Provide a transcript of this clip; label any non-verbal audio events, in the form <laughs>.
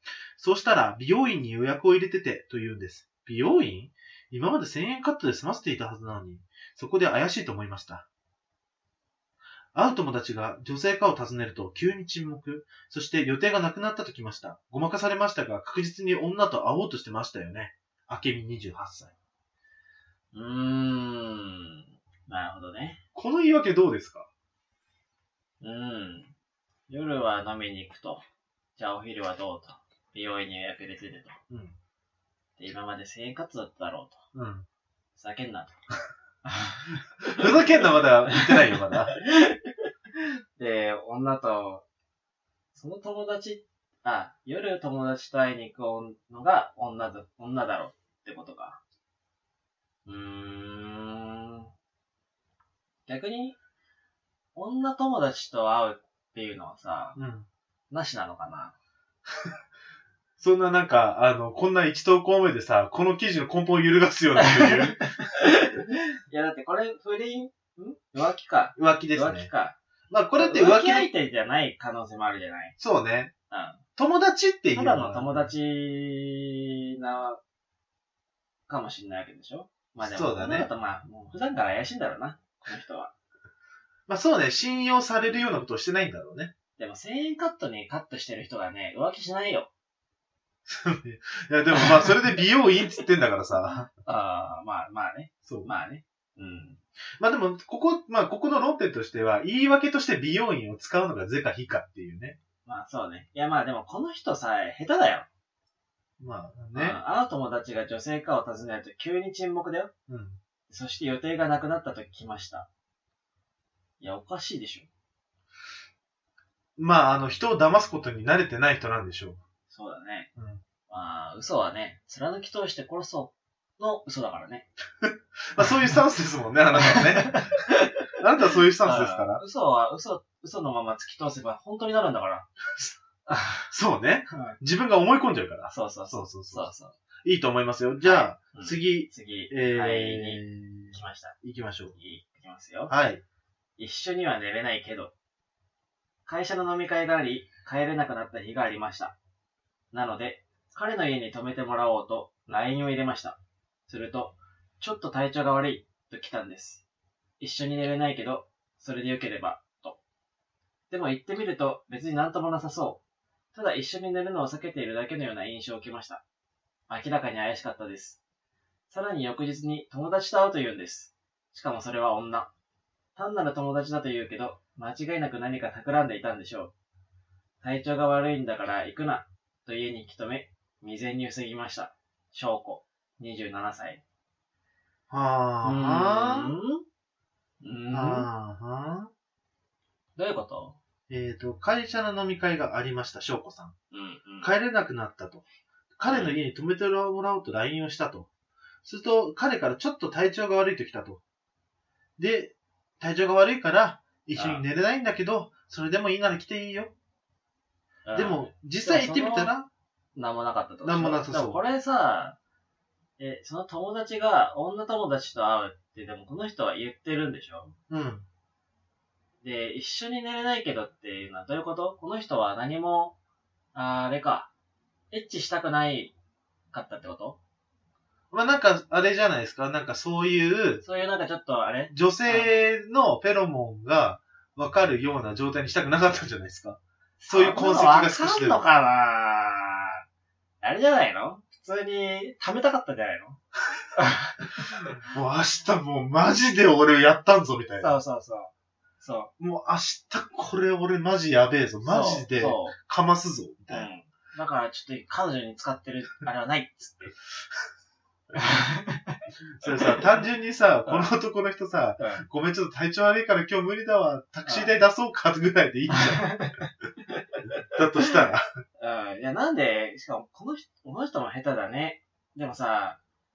そうしたら、美容院に予約を入れててと言うんです。美容院今まで1000円カットで済ませていたはずなのに、そこで怪しいと思いました。会う友達が女性かを尋ねると急に沈黙、そして予定がなくなったときました。ごまかされましたが、確実に女と会おうとしてましたよね。あけみ28歳。うーん、なるほどね。この言い訳どうですかうん。夜は飲みに行くと。じゃあお昼はどうと。美容院に予約入れててと。うん。で、今まで1000円カットだっただろうと。うん。ふざけんなと。ふざけんなまだ言ってないよ、まだ。で、女と、その友達、あ、夜友達と会いに行くのが女だ、女だろうってことか。うーん。逆に、女友達と会うっていうのはさ、うん。なしなのかなそんななんか、あの、こんな一投稿目でさ、この記事の根本を揺るがすようなといういや、だってこれ、不倫、ん浮気か。浮気で <laughs> す浮気ね。か。まあ、これって浮浮気気相で、手じゃない可能性もあるじゃない。そうね。うん。友達っていうただはの友。達な、かもしれないわけでしょまあでも、そうだねこんなことまあ、もう普段から怪しいんだろうな、この人は。まあ、そうね。信用されるようなことをしてないんだろうね。でも、1000円カットにカットしてる人がね、浮気しないよ。いや、でもまあ、それで美容院って言ってんだから <laughs> さ。ああ、まあまあね、そう。まあね。うん。まあでも、ここ、まあ、ここの論点としては、言い訳として美容院を使うのが是か非かっていうね。まあそうね。いやまあでも、この人さ、下手だよ。まあうんね。会う友達が女性かを尋ねると急に沈黙だよ。うん。そして予定がなくなったと聞きました。いや、おかしいでしょ。まあ、あの、人を騙すことに慣れてない人なんでしょう。そうだね。うんまあ、嘘はね、貫き通して殺そうの嘘だからね。まあ、そういうスタンスですもんね、あなた <laughs> はね。あなたはそういうスタンスですかあら。ー嘘は嘘、嘘のまま突き通せば本当になるんだから。そうね。自分が思い込んじゃうから。そうそうそそうう。そうそ。そううそう。いいと思いますよ。じゃあ、うん、次、次、えー、会いに来ました。行きましょう。次、いきますよ。はい。一緒には寝れないけど、会社の飲み会があり、帰れなくなった日がありました。なので、彼の家に泊めてもらおうと LINE を入れました。すると、ちょっと体調が悪いと来たんです。一緒に寝れないけど、それでよければ、と。でも行ってみると別になんともなさそう。ただ一緒に寝るのを避けているだけのような印象を受けました。明らかに怪しかったです。さらに翌日に友達と会うと言うんです。しかもそれは女。単なる友達だと言うけど、間違いなく何か企んでいたんでしょう。体調が悪いんだから行くな、と家に引き止め、未然に防ぎました。証拠、27歳。うはーあ。ん。うーんはあ。はあ。どういうことえっ、と、会社の飲み会がありました、翔子さん。うんうん。帰れなくなったと。彼の家に泊めてもらおうと LINE をしたと。すると、彼からちょっと体調が悪いと来たと。で、体調が悪いから、一緒に寝れないんだけど、それでもいいなら来ていいよ。うんで、も、実際行ってみたら、なんもなかったと。なんもなさそうでもこれさ、え、その友達が女友達と会うって、でもこの人は言ってるんでしょうん。で、一緒に寝れないけどっていうのはどういうことこの人は何も、あーあれか、エッチしたくないかったってことまあ、なんか、あれじゃないですか、なんかそういう、そういうなんかちょっとあれ女性のフェロモンがわかるような状態にしたくなかったんじゃないですか。そういう痕跡が少しそでんなのもわ。かんのかなあれじゃないの普通に、貯めたかったんじゃないのもう明日もうマジで俺やったんぞみたいそな。うそうそう。そもう明日これ俺マジやべえぞ。う。マジでそうかますぞ。みそう。うたいな。ん。だからちょっと彼女に使ってるあれはないっつって。 <laughs> それさ、単純にさ、うこんの男の人さ、うごめんちょっと体調悪いから今日無理だわ。タクシー代出そうかぐらいでいいじゃん。だとしたら。うん。いや、なんで、しかもこの人、この人も下手だね。でもさ、